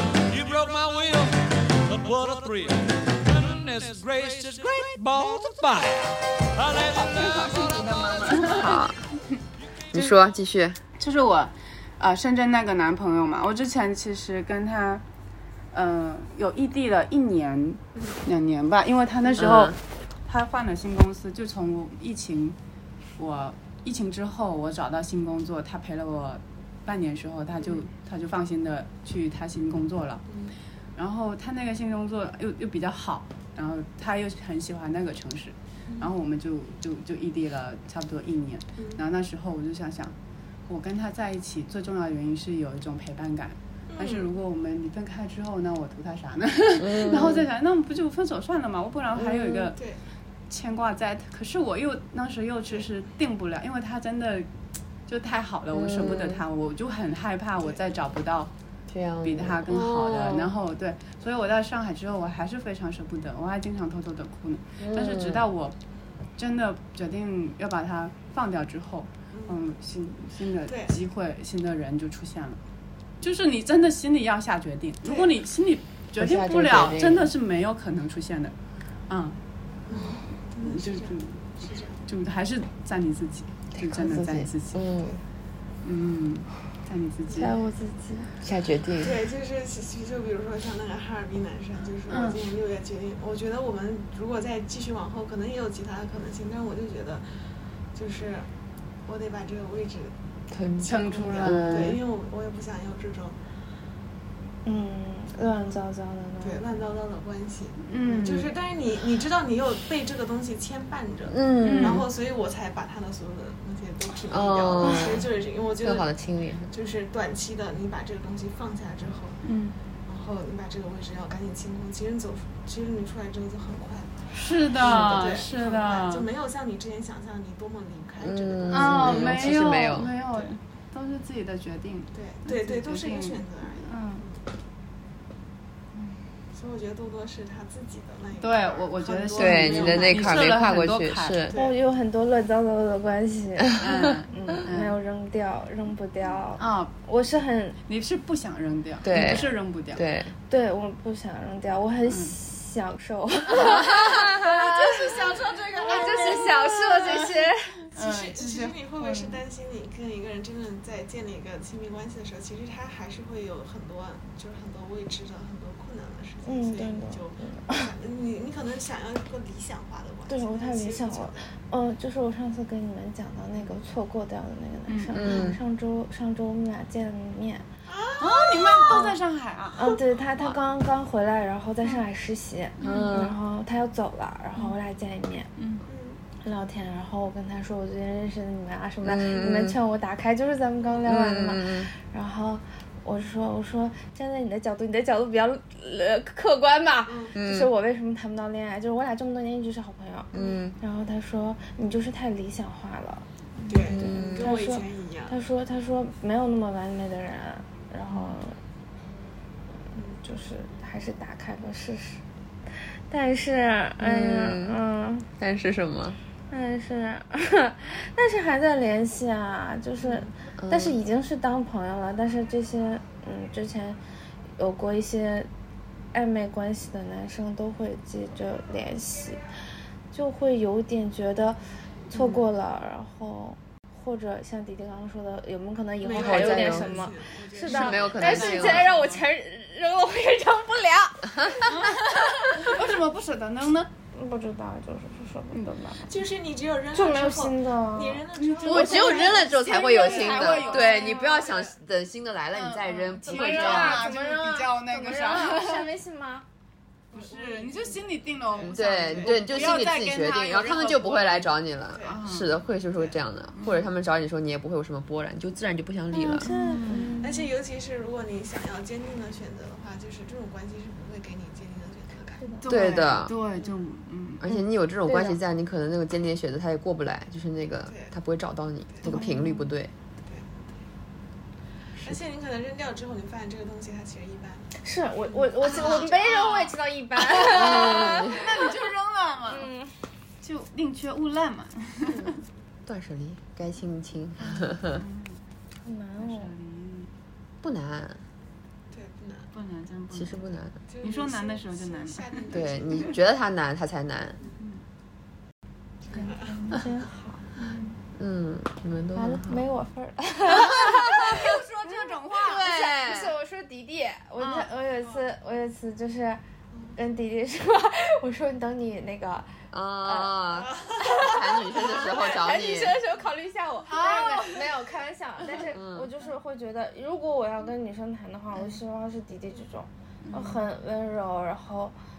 You broke my will, but what a thrill. Goodness gracious, great balls of fire. I never knew what I 好，你说继续。就是我，呃，深圳那个男朋友嘛，我之前其实跟他，嗯、有异地了一年、两年吧，因为他那时候、嗯他换了新公司，就从我疫情，我疫情之后我找到新工作，他陪了我半年时候，他就、他就放心的去他新工作了，然后他那个新工作又又比较好，然后他又很喜欢那个城市，然后我们就就就异地了差不多一年，然后那时候我就想想。我跟他在一起最重要的原因是有一种陪伴感。但是如果我们离分开之后呢，我图他啥呢？ 然后再想，那不就分手算了嘛？我不然还有一个对牵挂在。可是我又当时又迟迟定不了，因为他真的就太好了，我舍不得他，我就很害怕我再找不到这样比他更好的哦。然后对，所以我到上海之后，我还是非常舍不得，我还经常偷偷的哭呢。但是直到我真的决定要把它放掉之后，嗯，新新的对机会、新的人就出现了。就是你真的心里要下决定，如果你心里决定不不下这个了决，定真的是没有可能出现的。嗯，就就就还是在你自己，就真的在你自己，嗯，嗯，在你自己。在我自己下决定。对，就是其实就比如说像那个哈尔滨男生，就是我嗯今年六月决定，我觉得我们如果再继续往后，可能也有其他的可能性，但是我就觉得，就是我得把这个位置很撑出来让对，因为嗯我我也不想有这种嗯，乱糟糟的那对种。乱糟糟的关系，嗯，就是但是你你知道你有被这个东西牵绊着，嗯，然后所以我才把他的所有的那些都屏蔽掉哦了，其实就是这个，因为我觉更好的得清理。就是短期的你把这个东西放下之后，嗯，然后你把这个位置要赶紧清空，其实你走出，其实你出来之后就很快。是对的，很啊是快的，就没有像你之前想象你多么离开这个东嗯，西。哦，没有其没实有没有没有，都是自己的决定。对对对，都是一个选择而已。嗯，所以我觉得多多是他自己的那一对块儿我我觉得很是多对没有你的那办坎儿法没跨过去你设了很多坎是。我对哦有很多乱糟糟的 关系，嗯嗯，没有扔掉，扔不掉。啊，我是很你是不想扔掉，对你不是扔不掉，对，对，我不想扔掉，我嗯很享受。 我啊就是享受这些。其实其就实是你会不会是担心你跟一个人真正在建立一个亲密关系的时候，其实他还是会有很多就是很多未知的很多困难的事情，嗯所以对你的就你你可能想要一个理想化的关系，对我但太其理实想觉了得嗯，就是我上次跟你们讲到那个错过掉的那个男生，嗯嗯上周上周我们俩见面，啊，你们都在上海啊，嗯，对他他刚刚回来，然后在上海实习，然嗯后他要走了，然后我俩见一面。嗯聊天，然后我跟他说我最近认识的你们啊什么的，嗯你们劝我打开，就是咱们刚聊完的嘛。嗯，然后我说我说站在你的角度，你的角度比较呃客观吧，就是我为什么谈不到恋爱，就是我俩这么多年一直是好朋友。嗯然后他说你就是太理想化了，对对，跟我以他说前一样，他说他说没有那么完美的人，然后嗯就是还是打开了试试。但是，哎呀，嗯嗯但是什么？但哎是， 但是还在联系啊，就是，嗯但是已经是当朋友了。但是这些，嗯，之前有过一些暧昧关系的男生都会接着联系，就会有点觉得错嗯过了，然后或者像迪迪刚刚说的，有没有可能以后没还有有点再有什么？？是的，没有可能但性是了现在让我全扔了，我也扔不 了。为什么不舍得扔呢？不知道，就是不舍不得吧，就是你只有扔了就没有之后新的。你扔了之后，我只有扔了之后才会有新才会有的，对嗯你不要想等新的来了你再扔，哎不会这样。怎么扔啊？比较那个啥， 啊删微信吗？不是，你就心里定了，我不想对我对，你就不心要里再自己跟决他定，有然后他嗯任们何就不会波来找你了对。啊是的，会就是会这样的，或者他们找你的时候，你也不会有什么波澜，你就自然就不想理了。嗯，而且尤其是如果你想要坚定的选择的话，就是这种关系是不会给你坚定的选择感。澜对的对，就嗯，而且你有这种对关系的在，你可能那个间谍选择他也过不来，就是那个对他不会找到你，那个频率不对。而且你可能扔掉之后，你发现这个东西它其实一般。是我我我我没人我也知道一 般， 嗯那你就扔了嘛，就宁缺毋滥嘛，断舍离，该清一清，啊好难哦。嗯不难，对，不难。不难，真不难。其实不难。就是你说难的下时候就难下 定决对心你觉得它难，它才难。真好，嗯，你们都完很了好没我份儿。不说这种话。不是，我说迪迪，我那、我有一次，我有一次就是跟迪迪说， 我说你等你那个啊，谈女生的时候找哎谈你哦女，生的时候考虑一下我。但是没没有开玩笑， 但是嗯我就是会觉得，如果我要跟女生谈的话，我希望是迪迪这种，嗯呃很温柔，然后